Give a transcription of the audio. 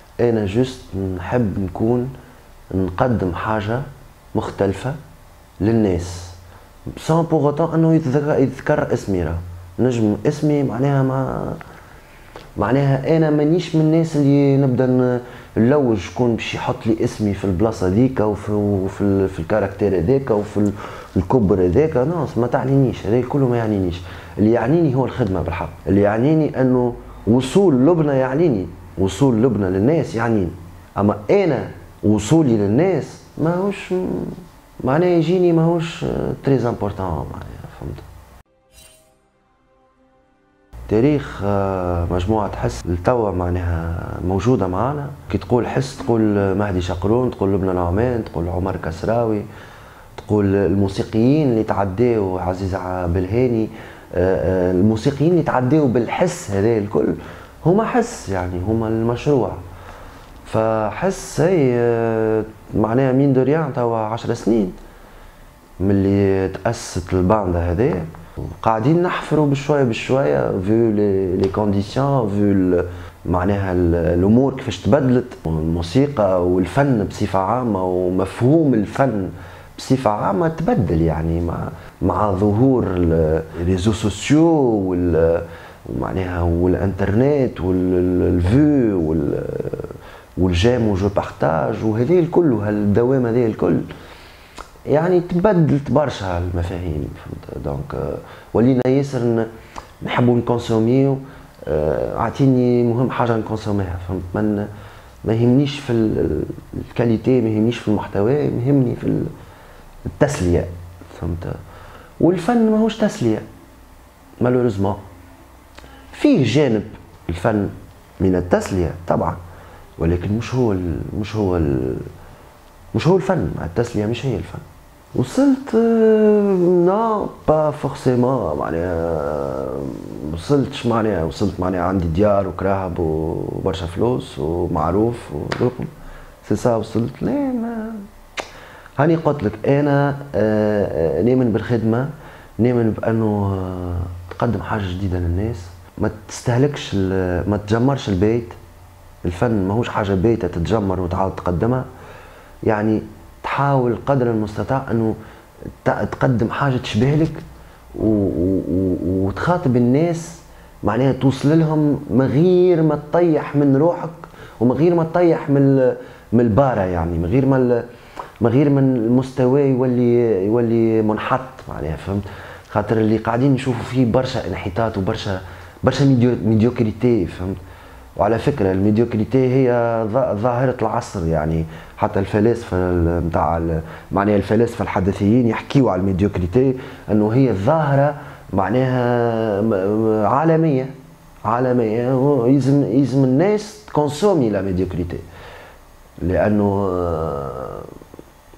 أنا جست نحب نكون نقدم حاجة مختلفة للناس. سان بوغوتون أنه يتذكر, يتذكر اسمي راه. نجم اسمي معناها ما معناها أنا مانيش من الناس اللي نبدأ نلوج شكون باش يحط لي اسمي في البلاصة ذيك وفي وفي في الكاركتير هذاك وفي الكبر هذاك نو ما تعنينيش. هذا كله ما يعنينيش. اللي يعنيني هو الخدمة بالحق. اللي يعنيني أنه وصول لبنى يعنيني. وصول لبنى للناس يعنيني. أما أنا وصولي للناس ماهوش معناه يجيني ماهوش تري امبورتون معناها تاريخ آه، مجموعة حس التوا معناها موجودة معنا كي تقول حس تقول مهدي شقرون تقول لبنى نعمان تقول عمر كسراوي تقول الموسيقيين اللي تعداو عزيز بالهاني آه، آه، الموسيقيين اللي تعداو بالحس هذا الكل هما حس يعني هما المشروع. فحس هي معناها مين دوريان توا عشر سنين ملي تأسست الباندا هذه قاعدين نحفروا بشوية بشوية فيو لي كونديسيون فيو معناها الأمور كيفاش تبدلت. الموسيقى والفن بصفة عامة ومفهوم الفن بصفة عامة تبدل يعني مع مع ظهور الريزو سوسيو وال ومعناها والإنترنت والفيو والجيم وجو بارتاج وهذه الكل وهالدوام هذه الكل. يعني تبدلت برشا المفاهيم دونك آه، ولينا ياسر نحبوا نكونسوميو آه، اعطيني مهم حاجة نكونسوميها فهمت؟ من ما يهمنيش في الكاليتي ما يهمنيش في المحتوى يهمني في التسلية فهمت؟ والفن ماهوش تسلية مالوريزمون. فيه جانب الفن من التسلية طبعا ولكن مش هو مش هو مش هو الفن التسلية مش هي الفن. وصلت نو با فورسيمون معناها وصلتش معناها وصلت معناها عندي ديار وكراهب وبرشا فلوس ومعروف ورقم. سي سا وصلت. لا ما هاني قلت لك أنا آه، نامن بالخدمة نامن بأنه آه، تقدم حاجة جديدة للناس. ما تستهلكش ما تجمرش البيت. الفن ماهوش حاجة بيته تتجمر وتعاود تقدمها. يعني تحاول قدر المستطاع أنه تقدم حاجة تشبه لك وتخاطب الناس معناها توصل لهم من غير ما تطيح من روحك ومن غير ما تطيح من من البارة يعني من غير ما من غير من المستوى يولي يولي منحط معناها فهمت؟ خاطر اللي قاعدين نشوفوا فيه برشا انحطاط وبرشا برشا ميديوكريتي فهمت؟ وعلى فكرة الميديوكريتي هي ظاهرة العصر يعني. حتى الفلاسفة نتاع معناها الفلاسفة الحدثيين يحكيوا على الميديوكريتي إنه هي ظاهرة معناها عالمية عالمية يلزم يلزم الناس تكونسومي لا ميديوكريتي لأنه